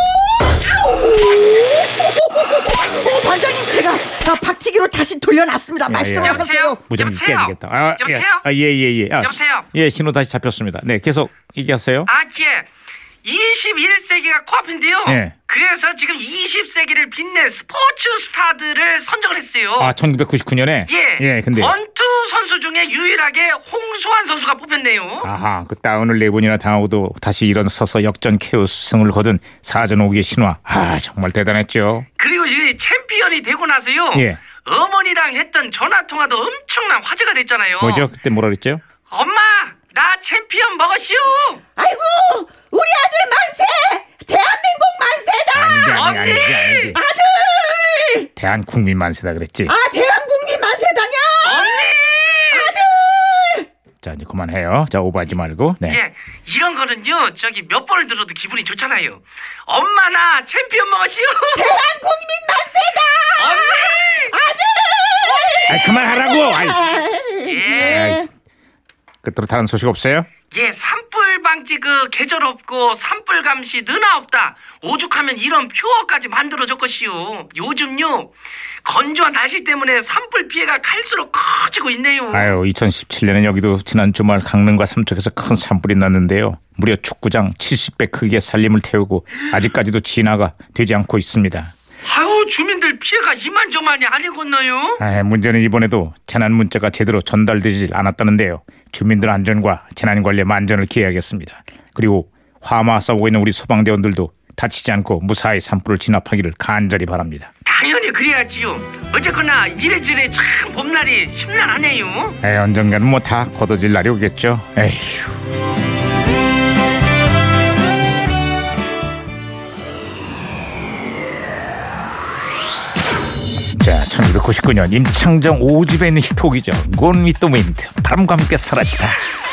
어, 반장님 제가 아, 박치기로 다시 돌려놨습니다. 네. 말씀을 예. 하세요. 무전기 여보세요? 깨지겠다. 아, 예, 여보세요? 아, 예, 예, 예. 아, 여보세요? 예, 신호 다시 잡혔습니다. 네, 계속 얘기하세요. 아, 예. 21세기가 코앞인데요. 예. 그래서 지금 20세기를 빛낸 스포츠 스타들을 선정을 했어요. 아, 1999년에 예. 예, 근데 권투 선수 중에 유일하게 홍수환 선수가 뽑혔네요. 아하, 그 다운을 네 번이나 당하고도 다시 일어서서 역전 KO 승을 거둔 사전 5기의 신화. 아, 정말 대단했죠. 그리고 이 챔피언이 되고 나서요. 예. 어머니랑 했던 전화 통화도 엄청난 화제가 됐잖아요. 뭐죠? 그때 뭐라 그랬죠? 엄마, 나 챔피언 먹었슈. 아이고 우리 아들 만세, 대한민국 만세다. 아니지, 아니, 아니지, 언니! 아니지. 아들, 대한 국민 만세다 그랬지. 아 대한국민 만세다냐? 언니! 자, 이제 그만해요. 자, 오버하지 말고. 네. 예, 이런 거는요. 저기 몇 번을 들어도 기분이 좋잖아요. 엄마 나 챔피언 먹었슈. 대한국민 만세다. 언니! 아, 그만하라고. 아이, 예. 아이. 끝으로 다른 소식 없어요? 예, 산불 방지 그 계절 없고 산불 감시 느나 없다. 오죽하면 이런 표어까지 만들어줄 것이요. 요즘요 건조한 날씨 때문에 산불 피해가 갈수록 커지고 있네요. 아유, 2017년에 여기도 지난 주말 강릉과 삼척에서 큰 산불이 났는데요. 무려 축구장 70배 크기의 산림을 태우고 아직까지도 진화가 되지 않고 있습니다. 아유, 주민들 피해가 이만저만이 아니겠나요? 아, 문제는 이번에도 재난 문자가 제대로 전달되질 않았다는데요. 주민들 안전과 재난 관리에 만전을 기해야겠습니다. 그리고 화마 싸우고 있는 우리 소방대원들도 다치지 않고 무사히 산불을 진압하기를 간절히 바랍니다. 당연히 그래야지요. 어쨌거나 이래저래 참 봄날이 심란하네요. 에, 언젠가는 뭐 다 걷어질 날이 오겠죠. 에휴. 자, 1999년 임창정 오집에 있는 히트곡이죠. 곤 위트 윈드. 바람과 함께 사라지다.